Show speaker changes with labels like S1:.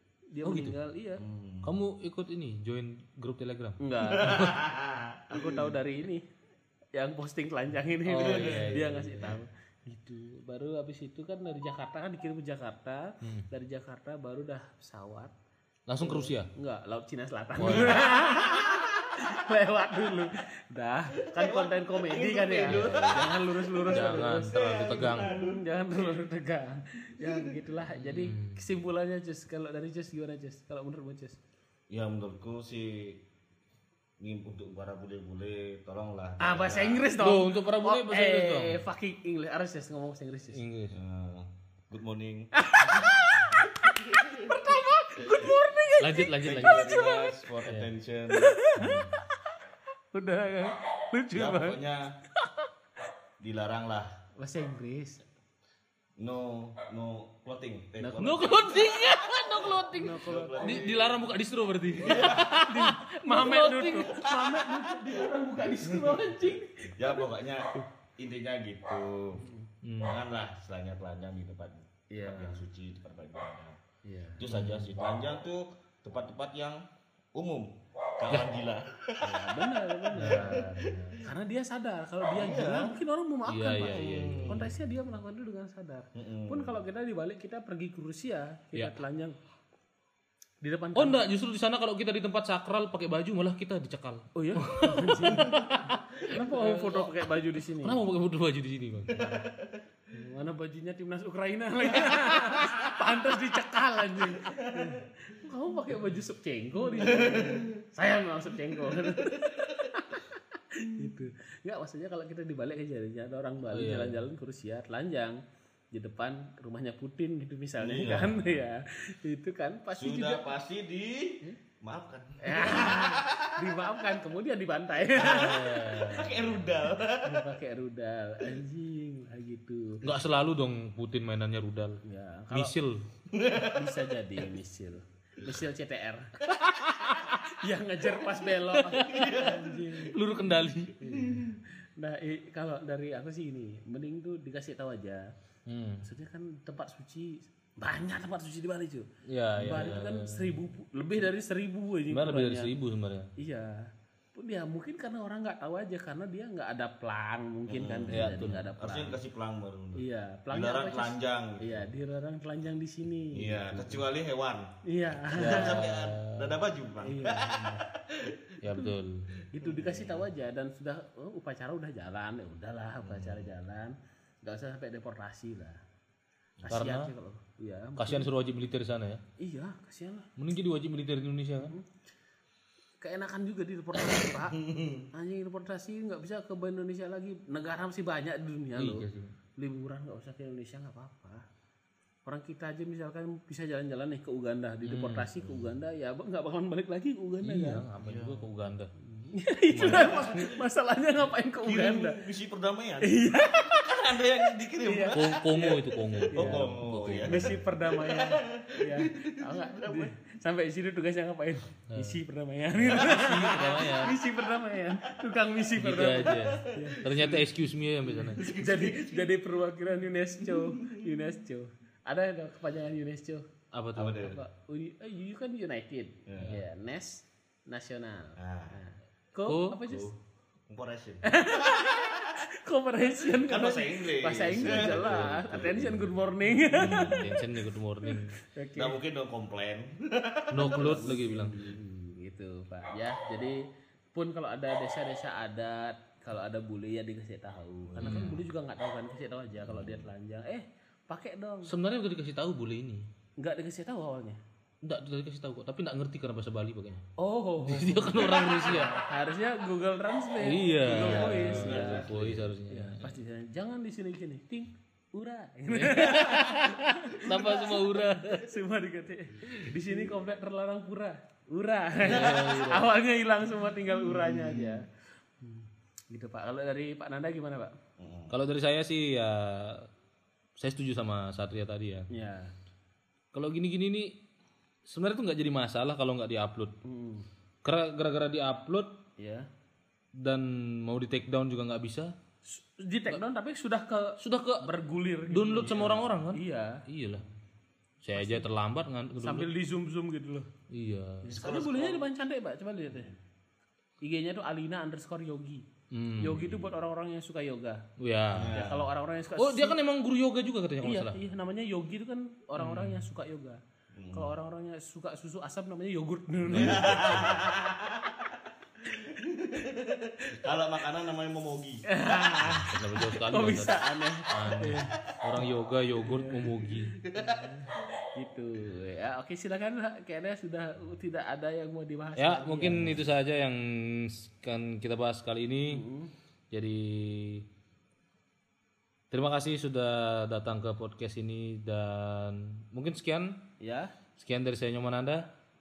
S1: Dia meninggal, iya.
S2: Kamu ikut ini, join grup Telegram?
S1: Enggak. Aku tahu dari ini. Yang posting telanjang ini
S2: Oh,
S1: dia,
S2: iya,
S1: dia ngasih tahu. Gitu. Baru habis itu kan dari Jakarta kan dikirim ke Jakarta. Dari Jakarta baru dah pesawat.
S2: Langsung ke Rusia?
S1: Enggak, Laut Cina Selatan. Lewat dulu. Dah, kan konten komedi kan ya. Jangan lurus-lurus
S2: Jangan terlalu tegang.
S1: Jangan terlalu tegang. Ya begitulah. Jadi kesimpulannya Cus, kalau dari Cus gimana Cus? Kalau menurutmu Cus?
S3: Ya menurutku sih ini untuk para bule-bule tolonglah.
S1: Ah bahasa Inggris
S2: Tuh,
S1: dong.
S2: untuk para bule
S1: Oh,
S2: bahasa Inggris dong.
S1: Eh, fucking English. Harus Cus ngomong bahasa Inggris.
S2: Inggris.
S3: Eh, good morning.
S2: Lanjut, lanjut,
S3: Thank
S2: lanjut.
S3: you very much for attention.
S1: Udah ya. Lucu
S3: ya
S1: banget.
S3: pokoknya dilarang lah.
S1: Bahasa Inggris.
S3: No no clothing.
S2: No clothing, no clothing.
S1: No clothing.
S2: Di, dilarang buka distro berarti.
S1: Mamet duduk. Mamet duduk di orang buka distro anjing.
S3: Ya pokoknya intinya gitu. Janganlah selanya telanjang di tempat
S1: Iya.
S3: tempat yang suci, tempat beribadah.
S1: Iya.
S3: Itu saja sih. Telanjang tuh tempat-tempat yang umum. Kawan gila.
S1: Ya, benar, benar. Karena dia sadar kalau dia gila mungkin orang mau maafkan
S2: Iya,
S1: Pak.
S2: iya, iya,
S1: Konteksnya dia melakukan itu dengan sadar. Pun kalau kita dibalik kita pergi ke Rusia, kita
S2: Iya.
S1: telanjang di depan
S2: Oh enggak, justru di sana kalau kita di tempat sakral pakai baju malah kita dicekal.
S1: Oh ya? Kenapa kamu foto pakai baju di sini?
S2: Kenapa pakai foto baju di sini, Bang?
S1: Mana bajunya timnas Ukraina lagi? Pantas dicekal anjing. Kamu pakai baju Subchenko di sini. Saya memang Subchenko. gitu. Enggak maksudnya kalau kita dibalik aja ada orang Bali jalan-jalan ke Rusia telanjang di depan rumahnya Putin gitu misalnya kan ya itu kan pasti
S3: Sudah
S1: juga
S3: pasti di maafkan.
S1: ya, dimaafkan kemudian dibantai
S3: Pakai rudal.
S1: pakai rudal anjing lah gitu
S2: Enggak selalu dong Putin mainannya rudal.
S1: ya kalau
S2: Misil.
S1: bisa jadi misil misil CTR yang ngejar pas belok.
S2: Peluru kendali.
S1: Nah, i- kalau dari aku sih ini, mending tuh dikasih tahu aja.
S2: Hmm.
S1: Maksudnya kan tempat suci banyak tempat suci di Bali cuy.
S2: Ya, ya.
S1: Bali itu kan seribu lebih dari seribu aja.
S2: Lebih dari seribu sebenarnya.
S1: Iya. Pun ya mungkin karena orang nggak tahu aja karena dia nggak ada pelang mungkin kan
S2: iya,
S1: jadi nggak ada pelang.
S3: Harusnya dikasih pelang baru.
S1: Iya, pelangnya
S3: Dilarang telanjang.
S1: Iya, dilarang telanjang di sini.
S3: Iya, kecuali hewan.
S1: Iya.
S3: Jangan sampai ada baju bang.
S1: Iya.
S2: Ya betul.
S1: itu dikasih tahu aja dan sudah oh, upacara udah jalan ya udahlah upacara jalan nggak usah sampai deportasi lah kasihan
S2: Karena?
S1: sih kalau iya
S2: Kasihan suruh wajib militer di sana ya.
S1: iya kasihan lah
S2: Mending jadi wajib militer di Indonesia kan.
S1: Keenakan juga di deportasi pak. Anjing deportasi nggak bisa ke Indonesia lagi. Negara masih banyak di dunia loh.
S2: Iya
S1: liburan nggak usah ke Indonesia nggak apa-apa. Orang kita aja misalkan bisa jalan-jalan nih ke Uganda. Di deportasi ke Uganda ya nggak bakalan balik lagi ke Uganda
S2: Iya,
S1: kan?
S2: ngapain juga ke Uganda.
S1: itu lah mas- masalahnya ngapain ke Uganda?
S3: Misi perdamaian. Iya. Ada yang dikirim.
S2: Kong- Kongo itu Kongo.
S3: Oh, Kongo, iya.
S1: misi perdamaian. Ya tahu nggak Di- sampai sini tugasnya ngapain? Misi perdamaian.
S2: Perdamaian.
S1: misi perdamaian. Tukang misi
S2: Gitu
S1: perdamaian.
S2: aja. Ternyata excuse me ya sampai sana.
S1: jadi jadi perwakilan UNESCO. UNESCO. Ada ada kepanjangan UNESCO?
S2: Apa tuh?
S3: Apa
S1: Uni, eh, you kan United. Ya NES nasional.
S3: Nah,
S1: Ko,
S2: Ko-
S1: apa sih?
S3: Corporation.
S1: Cooperation
S3: Kan bahasa Inggris.
S1: bahasa Inggris jelas attention good morning
S2: nih good morning.
S1: Oke.
S3: Nggak mungkin dong komplain.
S2: No cloth lagi bilang.
S1: Hmm, gitu pak ya jadi pun kalau ada desa-desa adat kalau ada bule ya dikasih tahu karena kan bule juga nggak tahu kan kasih tahu aja kalau dia telanjang eh pakai dong
S2: Sebenarnya udah dikasih tahu boleh ini.
S1: nggak dikasih tahu awalnya
S2: Enggak, udah dikasih tahu kok, tapi enggak ngerti karena bahasa Bali pakainya.
S1: oh
S2: Dia kan orang Rusia.
S1: harusnya Google Translate.
S2: Iya.
S1: Google Voice. Ya.
S2: Google Voice harusnya.
S1: Ya, pasti saya, jangan di sini gini ting ura.
S2: Tanpa semua ura.
S1: semua dikata di sini komplek terlarang pura. Ura. Awalnya hilang semua tinggal uranya aja. Hmm, gitu pak. Kalau dari Pak Nanda gimana pak?
S2: Kalau dari saya sih ya saya setuju sama Satria tadi ya.
S1: ya
S2: Kalau gini-gini nih sebenarnya tuh nggak jadi masalah kalau nggak diupload.
S1: hmm.
S2: Karena gara-gara diupload
S1: ya
S2: dan mau di take down juga nggak bisa.
S1: di take down tapi sudah ke
S2: Sudah ke
S1: bergulir gitu.
S2: download sama orang-orang kan?
S1: iya
S2: Iyalah. Saya aja terlambat kan.
S1: sambil di zoom zoom gitu loh
S2: Iya.
S1: Sekarang bolehnya di cantik pak coba lihat deh IG-nya tuh Alina underscore Yogi
S2: Hmm.
S1: Yogi itu buat orang-orang yang suka yoga
S2: Ya.
S1: ya kalau orang-orang yang suka
S2: Oh dia kan emang guru yoga juga katanya kalau
S1: iya, iya namanya Yogi itu kan orang-orang yang suka yoga kalau orang-orang yang suka susu asam namanya yogurt
S3: Kalau makanan namanya momogi.
S2: Kenapa jauh sekali?
S1: bisa aneh
S2: Aneh. Orang yoga, yogurt, momogi.
S1: gitu ya oke silakan kayaknya sudah tidak ada yang mau dibahas
S2: Ya, mungkin itu saja yang kan kita bahas kali ini. Jadi terima kasih sudah datang ke podcast ini dan mungkin sekian
S1: ya
S2: sekian dari saya Nyoman Anda.